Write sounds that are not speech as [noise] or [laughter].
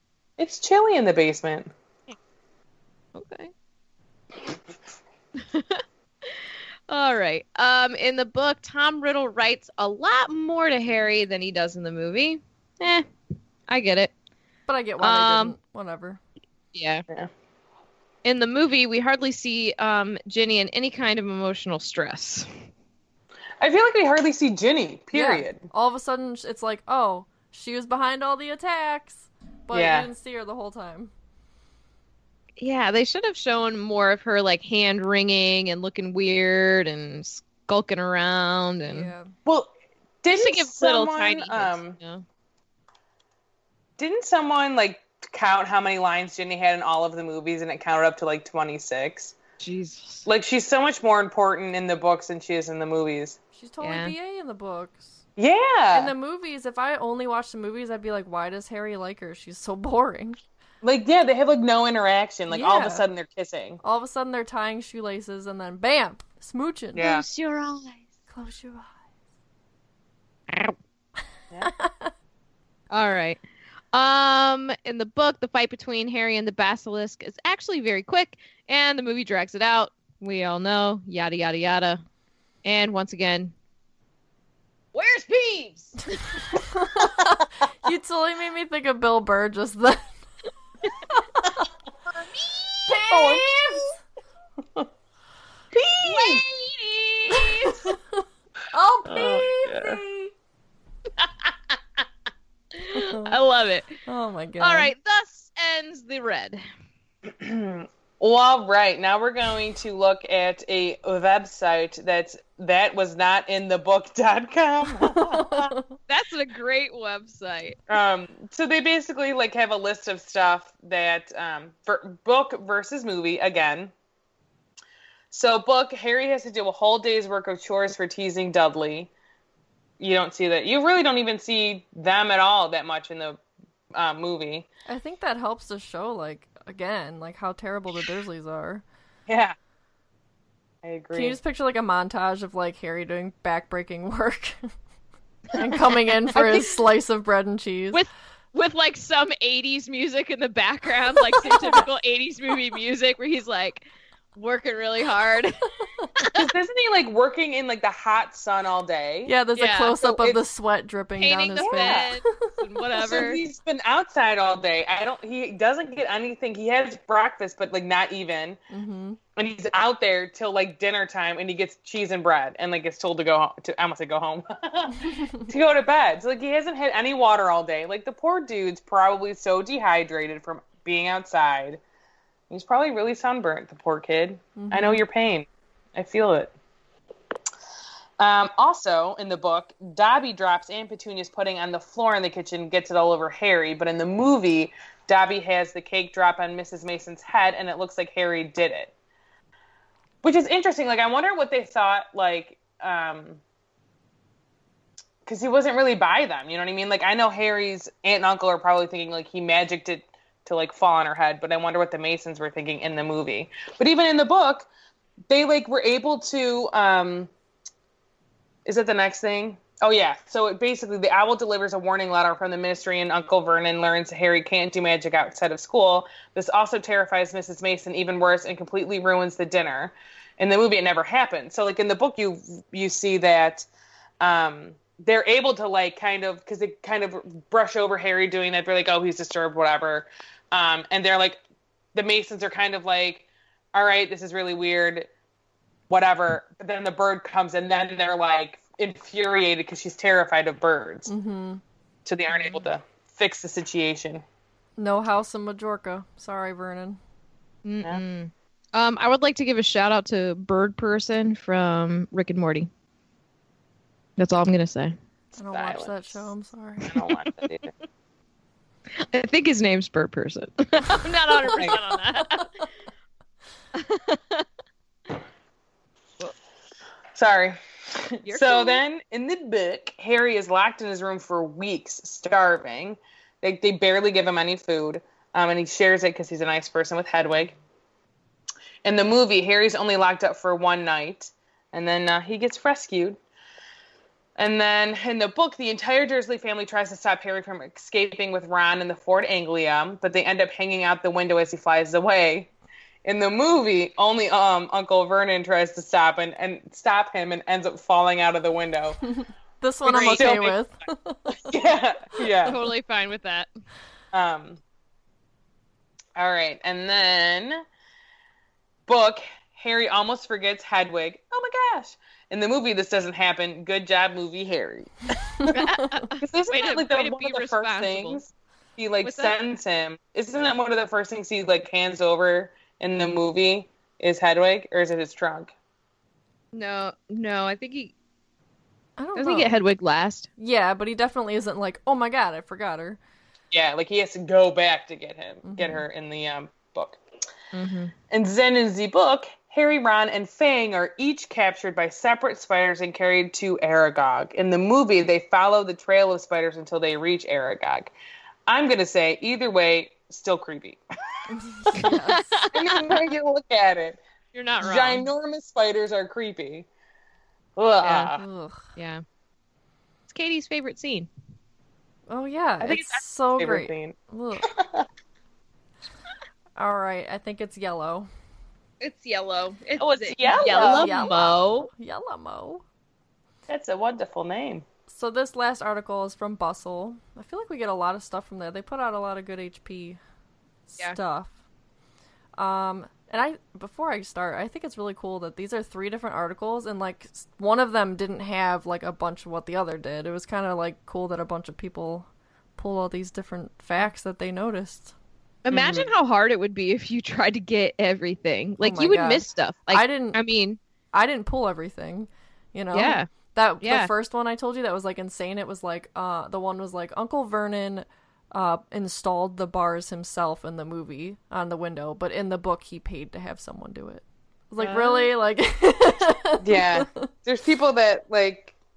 It's chilly in the basement. Okay. All right. Um, in the book, Tom Riddle writes a lot more to Harry than he does in the movie. Eh, I get it. But I get why Um, they didn't. Whatever. Yeah. Yeah. In the movie, we hardly see um, Ginny in any kind of emotional stress. I feel like we hardly see Ginny. Period. Yeah. All of a sudden, sh- it's like, oh, she was behind all the attacks, but Yeah. you didn't see her the whole time. Yeah, they should have shown more of her like hand wringing and looking weird and skulking around and Yeah. Well, just to didn't give someone, little tiny hints, um, you know? didn't someone like count how many lines Ginny had in all of the movies, and it counted up to like 26? Jesus. Like she's so much more important in the books than she is in the movies. She's totally Yeah. BA in the books. Yeah. In the movies, if I only watched the movies, I'd be like, why does Harry like her? She's so boring. like yeah, they have like no interaction. Like all of Yeah. a sudden they're kissing. All of a sudden, they're tying shoelaces, and then bam, smooching. Yeah. Close your eyes. Close your eyes. All right. Um, in the book, the fight between Harry and the basilisk is actually very quick, and the movie drags it out. We all know, yada yada yada. And once again, where's Peeves? You totally made me think of Bill Burr just then. Oh, Peeves! Ladies! Oh, Oh, baby! Oh, I love it. Oh, my god. All right, thus ends the red. Well, all right. Now we're going to look at a website that's that was not in the book.com. [laughs] That's a great website. um, so they basically like have a list of stuff that um, for book versus movie again. So book Harry has to do a whole day's work of chores for teasing Dudley. You don't see that. You really don't even see them at all that much in the uh, movie. I think that helps to show, like, again, like how terrible the Dursleys are. Yeah, I agree. Can you just picture like a montage of like Harry doing backbreaking work [laughs] and coming in for his slice of bread and cheese? With- With like some 80s music in the background, like some [laughs] typical 80s movie music where he's like working really hard. Because isn't he like working in like the hot sun all day? yeah, there's Yeah. a close up So of the it's- sweat dripping down painting his the face. [laughs] fence [laughs] and So whatever. he's been outside all day. I don't. He doesn't get anything. He has breakfast, but like not even. hmm And he's out there till like dinner time, and he gets cheese and bread, and like gets told to go home. To, I almost said go home [laughs] to go to bed. So like he hasn't had any water all day. Like the poor dude's probably so dehydrated from being outside. He's probably really sunburnt. The poor kid. I know your pain. I feel it. Um, also, in the book, Dobby drops Aunt Petunia's pudding on the floor in the kitchen, gets it all over Harry. But in the movie, Dobby has the cake drop on Mrs. Mason's head, and it looks like Harry did it, which is interesting. Like, I wonder what they thought, like, because he wasn't really by them. You know what I mean? Like, I know Harry's aunt and uncle are probably thinking like he magicked it to like fall on her head, but I wonder what the Masons were thinking in the movie. But even in the book, they like were able to. Um, is it the next thing? Oh yeah. So it basically the owl delivers a warning letter from the ministry, and Uncle Vernon learns Harry can't do magic outside of school. This also terrifies Mrs. Mason even worse and completely ruins the dinner. In the movie, it never happened. So like in the book, you you see that um, they're able to like kind of because they kind of brush over Harry doing that. They're like, oh, he's disturbed, whatever. Um, and they're like, the Masons are kind of like, all right, this is really weird whatever. But then the bird comes, and then they're like infuriated because she's terrified of birds, hmm so they aren't able to fix the situation. No house in Majorca. Sorry, Vernon. Mm-mm. Um, I would like to give a shout out to Bird Person from Rick and Morty. That's all I'm gonna say. [laughs] I don't watch that Silence. show. I'm sorry. I don't want that either. I think his name's Bird Person. I'm not 100 percent on that. Sorry. [laughs] You're so cool. then, in the book, Harry is locked in his room for weeks, starving. They, they barely give him any food, um, and he shares it because he's a nice person with Hedwig. In the movie, Harry's only locked up for one night, and then uh, he gets rescued. And then in the book, the entire Dursley family tries to stop Harry from escaping with Ron in the Ford Anglia, but they end up hanging out the window as he flies away in the movie only um uncle vernon tries to stop and, and stop him and ends up falling out of [laughs] the window This one I'm Agreed. okay [laughs] Don't with. [laughs] make- yeah yeah totally fine with that. um all right and then book harry almost forgets hedwig oh my gosh in the movie this doesn't happen good job movie harry Because isn't Way that to- like the, way to one be of the first responsible. things he like What's that? sends him? Isn't that one of the first things he like hands over in the movie? Is Hedwig or is it his trunk? No, no, I think he I don't doesn't know. he get Hedwig last. yeah, but he definitely isn't like, oh my god, I forgot her. Yeah, like he has to go back to get him, get her in the um, book. Mm-hmm. And then in the book, Harry, Ron, and Fang are each captured by separate spiders and carried to Aragog. In the movie, they follow the trail of spiders until they reach Aragog. I'm gonna say either way, still creepy. [laughs] [laughs] Yes. I mean, when you look at it, You're not wrong. ginormous spiders are creepy. Ugh. Yeah. Ugh. Yeah. It's Katie's favorite scene. Oh yeah, think it's that's so Favorite Oh, great. scene. Ugh. [laughs] All right, I think it's yellow. It's yellow. It's Oh, it's yellow. yellow, Yellow. Mo. Yellow mo. That's a wonderful name. So this last article is from Bustle. I feel like we get a lot of stuff from there. They put out a lot of good HP Yeah. stuff. Um, and I before I start, I think it's really cool that these are three different articles, and like s- one of them didn't have like a bunch of what the other did. It was kind of like cool that a bunch of people pulled all these different facts that they noticed. Imagine how hard it would be if you tried to get everything. Like Oh my you would God. miss stuff. Like I didn't- I mean, I didn't pull everything, you know. Yeah. That Yeah. the first one I told you that was like insane. It was like uh the one was like Uncle Vernon uh installed the bars himself in the movie on the window, but in the book he paid to have someone do it. I was like, Oh. really? Like [laughs] Yeah. There's people that like